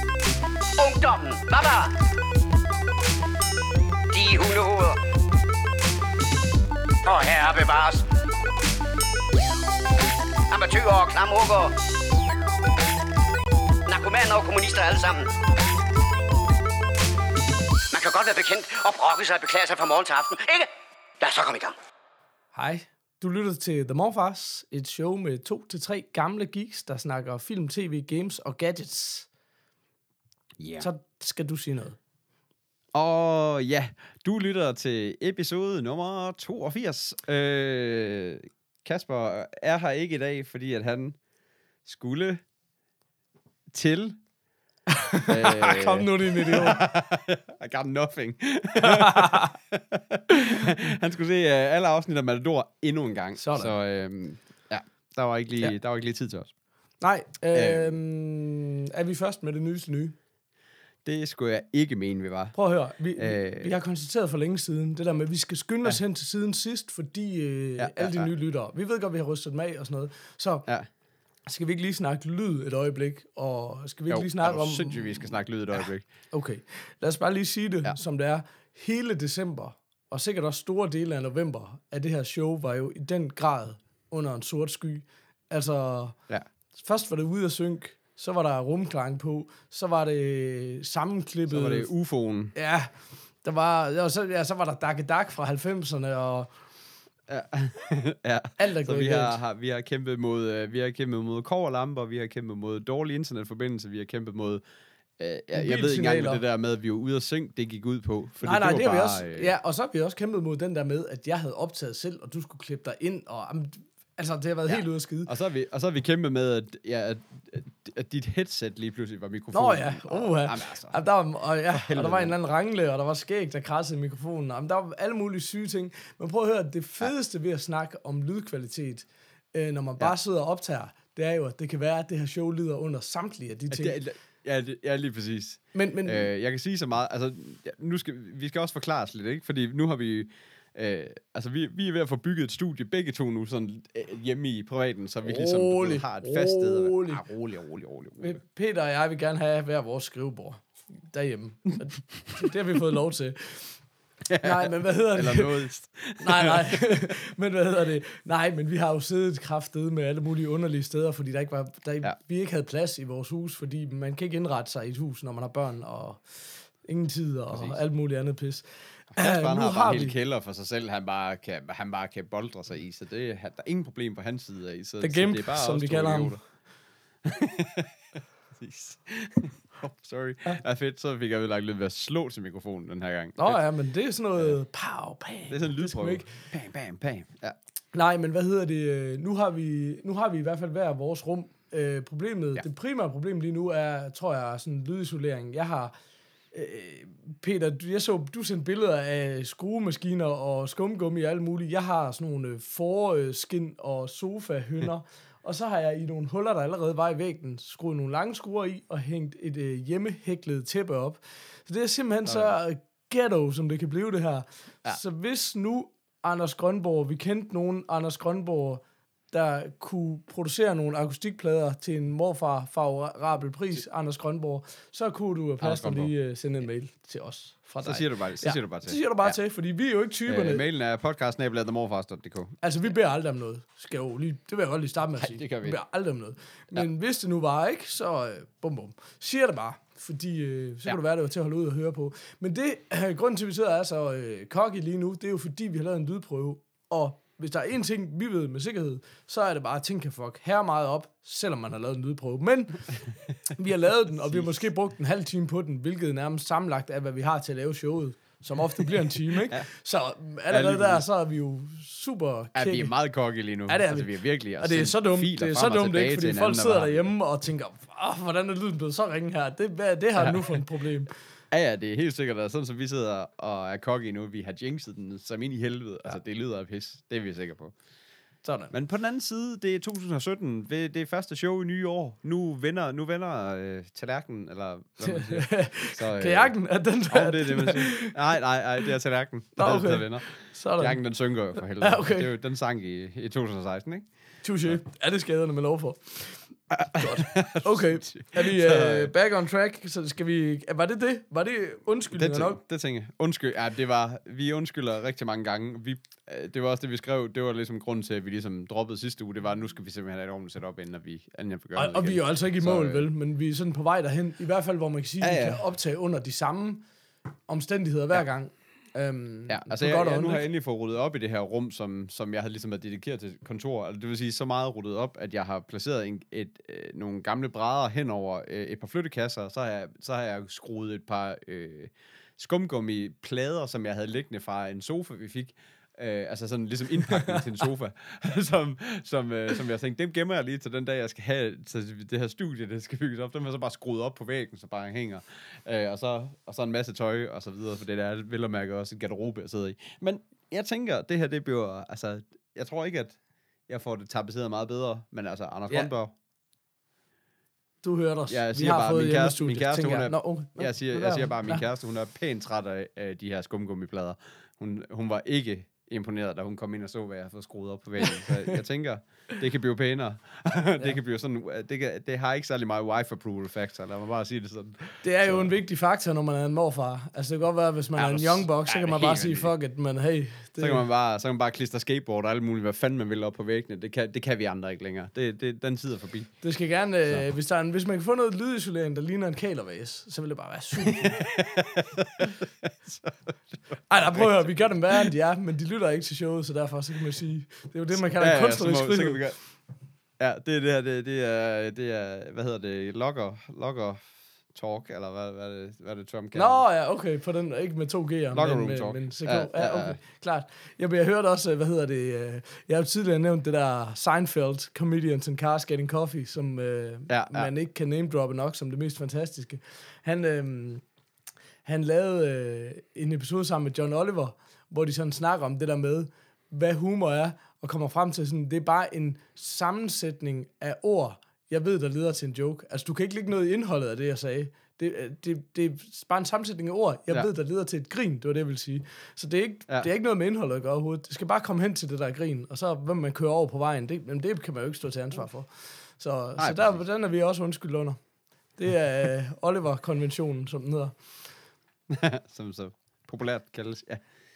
Ungdommen, baba. De hundehoveder. Og herre bevares. Amatøger og klamrukker. Narkomaner og kommunister alle sammen. Man kan godt være bekendt og brokke sig og beklage sig fra morgen til aften, ikke? Lad os så komme i gang. Hej, du lytter til The Morfars, et show med to til tre gamle geeks, der snakker film, tv, games og gadgets. Ja. Så skal du sige noget. Og ja, du lytter til episode nummer 82. Øh, Kasper er her ikke i dag, fordi at han skulle til... øh, Kom nu, din idiot. I got nothing. han skulle se uh, alle afsnit af Matador endnu en gang. Sådan. Så øh, ja, der var, ikke lige, Ja. ja. der var ikke lige tid til os. Nej, øhm, er vi først med det nyeste nye? Det skulle jeg ikke mene, vi var. Prøv at høre, vi, øh, Øh. vi har konstateret for længe siden, det der med, at vi skal skynde os hen til siden sidst, fordi øh, ja, Ja, alle de ja, ja. nye lyttere, vi ved godt, vi har rystet dem af og sådan noget, så Ja. Skal vi ikke lige snakke lyd et øjeblik, og skal vi ikke Jo, lige snakke om... sindssygt, vi skal snakke lyd et øjeblik. Okay, lad os bare lige sige det, ja. Ja. som det er. Hele december, og sikkert også store dele af november, af det her show, var jo i den grad under en sort sky. Altså, Ja. først var det ude at synk, så var der rumklang på, så var det sammenklippet. Så var det UFO'en. Ja, der var, og så, ja, så var der Dak Dak fra 90'erne, og Ja. ja. alt er Så vi har, har, vi har kæmpet mod, øh, vi har kæmpet mod koverlamper, vi har kæmpet mod dårlig internetforbindelse, vi har kæmpet mod... Øh, jeg, jeg ved ikke engang, hvad det der med, at vi var ude af synk, det gik ud på. For Nej, nej, var det har vi også. øh, Ja, og så har vi også kæmpet mod den der med, at jeg havde optaget selv, og du skulle klippe dig ind, og jamen, altså, det har været ja. Ja. helt ude at skide. Og så har vi, og så har vi kæmpet med, at, ja, at, at, dit headset lige pludselig var mikrofonen. Nå ja, uha. Jamen, altså, Jamen, der var, og, ja, og der var en eller anden rangle, og der var skæg, der krassede i mikrofonen. Jamen, der var alle mulige syge ting. Men prøv at høre, det fedeste ved at snakke om lydkvalitet, øh, når man bare sidder og optager, det er jo, at det kan være, at det her show lider under samtlige af de ting. det, er- ja, det, ja, lige præcis. men, men Øh, jeg kan sige så meget, altså, ja, nu skal, vi skal også forklare os lidt, ikke? Fordi nu har vi, øh, altså, vi, vi er ved at få bygget et studie, begge to nu, sådan øh, hjemme i privaten, så vi ligesom du ved, Rolig, har et fast sted. rolig. Ah, rolig, rolig, rolig, rolig. Peter og jeg vil gerne have hver vores skrivebord derhjemme. Det har vi fået lov til. Nej, men hvad hedder det? Eller noget. Nej, nej. men hvad hedder det? Nej, men vi har jo siddet kraftedet med alle mulige underlige steder, fordi der ikke var, der. Ja. vi ikke havde plads i vores hus, fordi man kan ikke indrette sig i et hus, når man har børn og ingen tid og Præcis. alt muligt andet pis. Kasper, han har bare vi- kælder for sig selv, han bare kan, han bare kan boldre sig i, så det, er- der er ingen problem på hans side af. Så, The så det er bare som de to kalder ham. Præcis. oh, sorry. Ja, fedt, så fik jeg ødelagt lidt ved at slå til mikrofonen den her gang. Nå Fedt. ja, men det er sådan noget pow, bam. Det er sådan en lydprøve. ikke. Bam, bam, bam. Ja. Nej, men hvad hedder det? Nu har vi, nu har vi i hvert fald hver vores rum. Øh, problemet, ja. Ja. det primære problem lige nu er, tror jeg, sådan lydisolering. Jeg har, øh, Peter, du- jeg så, du sendte billeder af skruemaskiner og skumgummi og alt muligt. Jeg har sådan nogle øh, forskin og sofahønder. og så har jeg i nogle huller, der allerede var i væggen, skruet nogle lange skruer i og hængt et øh, hjemmehæklet tæppe op. Så det er simpelthen så ghetto, som det kan blive det her. Ja. Så hvis nu Anders Grønborg, vi kendte nogen Anders Grønborg, der kunne producere nogle akustikplader til en morfar favorabel pris, Anders Grønborg, så kunne du passe Grønborg. lige uh, sende en mail til os fra Så dig. siger du bare, så Ja, siger du bare til. Så siger du bare ja. til, fordi vi er jo ikke typerne. Øh, mailen er podcastnabeladermorfars.dk. Altså, vi beder aldrig om noget. Skal jo lige, det vil jeg godt lige starte med at Nej, sige. det gør vi vi beder aldrig om noget. Men hvis det nu var ikke, så øh, bum bum. Siger det bare. Fordi øh, så ja. Ja. kan det være, det var til at holde ud og høre på. Men det, øh, grunden til, at vi sidder er så øh, cocky lige nu, det er jo fordi, vi har lavet en lydprøve. Og hvis der er en ting, vi ved med sikkerhed, så er det bare, at ting kan fuck her meget op, selvom man har lavet en lydprøve. Men vi har lavet den, og vi har måske brugt en halv time på den, hvilket nærmest sammenlagt er, hvad vi har til at lave showet som ofte bliver en time, ikke? ja. Så allerede lige der, så er vi jo super Ja, vi kække. er meget kokke lige nu. Ja, det er altså, vi. er virkelig. Og det er så dumt, det er så dumt, ikke? Fordi folk sidder der. derhjemme og tænker, Åh, hvordan er lyden blevet så ringe her? Det, hvad det her nu for et problem? Ja, ja, det er helt sikkert, at sådan som vi sidder og er kokke nu, vi har jinxet den som ind i helvede. Ja. Altså, det lyder af pis. Det er vi sikre på. Sådan. Men på den anden side, det er 2017, det det er første show i nye år. Nu vender, nu vender øh, tallerkenen, eller hvad man siger. Så, øh, Kajakken, er den der? det er det, man siger. Nej, nej, nej, det er tallerkenen, Nå, der, okay. der vender. Sådan. Kajakken, den synker jo for helvede. Ja, okay. Det er jo, den sang i, i 2016, ikke? Touché. Ja, det skal jeg med lov for. Okay, er vi Så- uh, back on track? Så skal vi... Var det det? Var det undskyldninger Det, nok? det tænker jeg. Undskyld. Ja, det var, vi undskylder rigtig mange gange. Vi, øh, det var også det, vi skrev. Det var ligesom grunden til, at vi ligesom droppede sidste uge. Det var, at nu skal vi simpelthen have et ordentligt setup, inden vi, inden jeg får Og, og vi er jo altså ikke i Så, mål, øh, vel? Men vi er sådan på vej derhen. I hvert fald, hvor man kan sige, at Ja, vi ja. kan optage under de samme omstændigheder hver gang. Um, Ja, altså jeg, godt jeg, nu har jeg endelig fået ryddet op i det her rum, som, som jeg havde ligesom været dedikeret til kontor. Altså, det vil sige, så meget ryddet op, at jeg har placeret en, et, øh, nogle gamle brædder hen over øh, et par flyttekasser, og så har jeg, så har jeg skruet et par øh, skumgummi-plader, som jeg havde liggende fra en sofa, vi fik. Øh, altså sådan ligesom indpakning til en sofa, som, som, øh, som jeg tænkte, dem gemmer jeg lige til den dag, jeg skal have til det her studie, det skal bygges op. Dem har jeg så bare skruet op på væggen, så bare hænger. Øh, og, så, og så en masse tøj og så videre, for det der er vel at mærke også en garderobe, jeg sidder i. Men jeg tænker, det her, det bliver, altså, jeg tror ikke, at jeg får det tapetseret meget bedre, men altså, Anders Ja. Grønborg, Du hørte os. Jeg vi siger har bare, fået min kæreste- min kæreste, hun jeg. er- Nå, okay. Nå, jeg siger, jeg siger bare, at min kæreste, hun er pænt træt af, af de her skumgummiblader. Hun, hun var ikke imponeret, da hun kom ind og så, hvad jeg har fået skruet op på væggen. Så jeg tænker, det kan blive pænere. det Ja. kan blive sådan, det, kan, det har ikke særlig meget wife approval factor, lad mig bare sige det sådan. Det er jo Så- en vigtig faktor, når man er en morfar. Altså, det kan godt være, hvis man Ja, er en young buck, så kan man er bare sige, fuck it, men hey. Det, Så kan man bare, så kan man bare klistre skateboard og alt muligt, hvad fanden man vil op på væggene. Det kan, det kan vi andre ikke længere. Det, det, den tid er forbi. det skal gerne, øh, hvis, der er en, hvis man kan få noget lydisolering, der ligner en kælervase, så vil det bare være super. Ej, der at høre, vi gør dem værre, end de er, men de lytter ikke til showet, så derfor så kan man sige, det er jo det, man kalder ja, kunstnerisk så, må, så frihed. vi gøre. Ja, det er det her, det, det, er, det er, hvad hedder det, logger, logger talk, eller hvad, hvad, er det, hvad er det Trump kalder Nå ja, okay, på den, ikke med to G'er, Locker men room med, talk. men CK. Ja, Ja, ja, ja. okay, klart. Jeg, jeg hørte også, hvad hedder det, øh, jeg har tidligere nævnt det der Seinfeld, Comedians and Cars Getting Coffee, som øh, Ja, ja. man ikke kan name droppe nok som det mest fantastiske. Han, øh, han lavede øh, en episode sammen med John Oliver, hvor de sådan snakker om det der med, hvad humor er, og kommer frem til sådan, det er bare en sammensætning af ord, jeg ved, der leder til en joke. Altså, du kan ikke lægge noget i indholdet af det, jeg sagde. Det, øh, det, det er bare en sammensætning af ord, jeg ja. Ved, der leder til et grin, det var det, jeg ville sige. Så det er, ikke, ja. Det er ikke noget med indholdet at gøre overhovedet. Det skal bare komme hen til det der grin, og så hvem man kører over på vejen, det, men det kan man jo ikke stå til ansvar for. Så, Nej, så der, den er vi også undskyld under. Det er øh, Oliver-konventionen, som den hedder. som så populært kaldes. Ja.